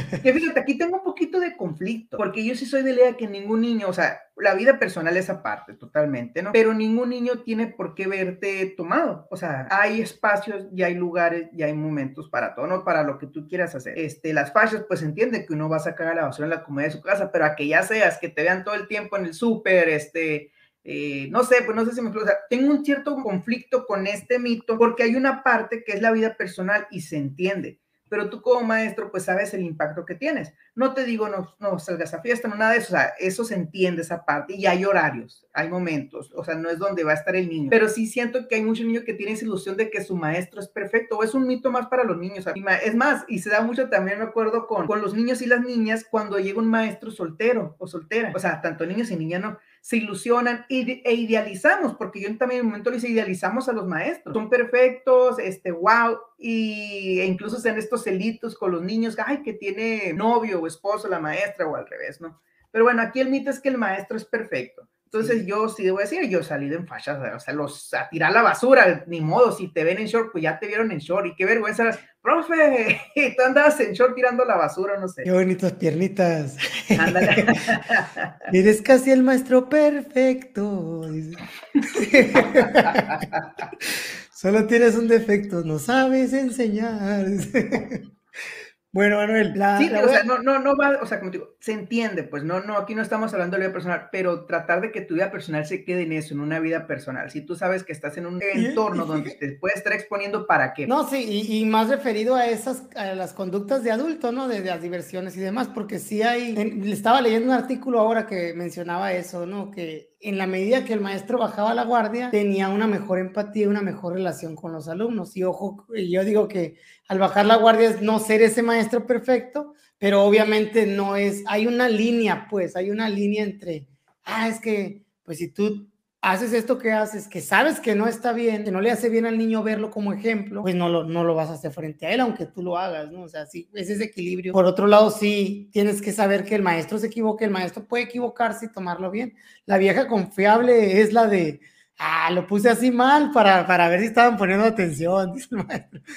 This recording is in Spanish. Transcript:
Que fíjate, aquí tengo un poquito de conflicto, porque yo sí soy de la idea que ningún niño, o sea, la vida personal es aparte totalmente, ¿no? Pero ningún niño tiene por qué verte tomado. O sea, hay espacios y hay lugares y hay momentos para todo, ¿no? Para lo que tú quieras hacer. Este, las fachas, pues entiende que uno va a sacar a la basura en la comida de su casa, pero a que ya seas, que te vean todo el tiempo en el súper, este, eh, no sé, pues no sé si me explico, o sea, tengo un cierto conflicto con este mito porque hay una parte que es la vida personal y se entiende, pero tú como maestro pues sabes el impacto que tienes. No te digo no, no salgas a fiesta, no nada de eso, o sea, eso se entiende esa parte y hay horarios, hay momentos, o sea, no es donde va a estar el niño, pero sí siento que hay muchos niños que tienen esa ilusión de que su maestro es perfecto o es un mito más para los niños. Es más, y se da mucho también, me acuerdo, con, con los niños y las niñas cuando llega un maestro soltero o soltera, o sea, tanto niños y niñas no se ilusionan e idealizamos, porque yo también en un momento les idealizamos a los maestros. Son perfectos, este, wow, y e incluso en estos celitos con los niños, ay, que tiene novio o esposo la maestra o al revés, ¿no? Pero bueno, aquí el mito es que el maestro es perfecto. Entonces yo sí debo decir, yo he salido en fachas, o sea, los a tirar la basura, ni modo, si te ven en short, pues ya te vieron en short, y qué vergüenza, profe, tú andabas en short tirando la basura, no sé. Qué bonitas piernitas. Ándale. Eres casi el maestro perfecto. Solo tienes un defecto, no sabes enseñar. Bueno, Manuel, sí, o sea, no, no, no va, o sea, como te digo, se entiende, pues no, no, aquí no estamos hablando de vida personal, pero tratar de que tu vida personal se quede en eso, en una vida personal. Si tú sabes que estás en un entorno donde te puedes estar exponiendo, ¿para qué? No, sí, y, más referido a esas, a las conductas de adulto, ¿no? De, las diversiones y demás, porque sí hay, le estaba leyendo un artículo ahora que mencionaba eso, ¿no? Que en la medida que el maestro bajaba la guardia, tenía una mejor empatía, una mejor relación con los alumnos. Y ojo, yo digo que al bajar la guardia es no ser ese maestro perfecto, pero obviamente no es, hay una línea, pues, hay una línea entre, ah, es que, pues si tú haces esto que haces, que sabes que no está bien, que no le hace bien al niño verlo como ejemplo, pues no lo, no lo vas a hacer frente a él, aunque tú lo hagas, ¿no? O sea, sí, es ese equilibrio. Por otro lado, sí, tienes que saber que el maestro se equivoque, el maestro puede equivocarse y tomarlo bien. La vieja confiable es la de, ah, lo puse así mal para, para ver si estaban poniendo atención, dice el maestro.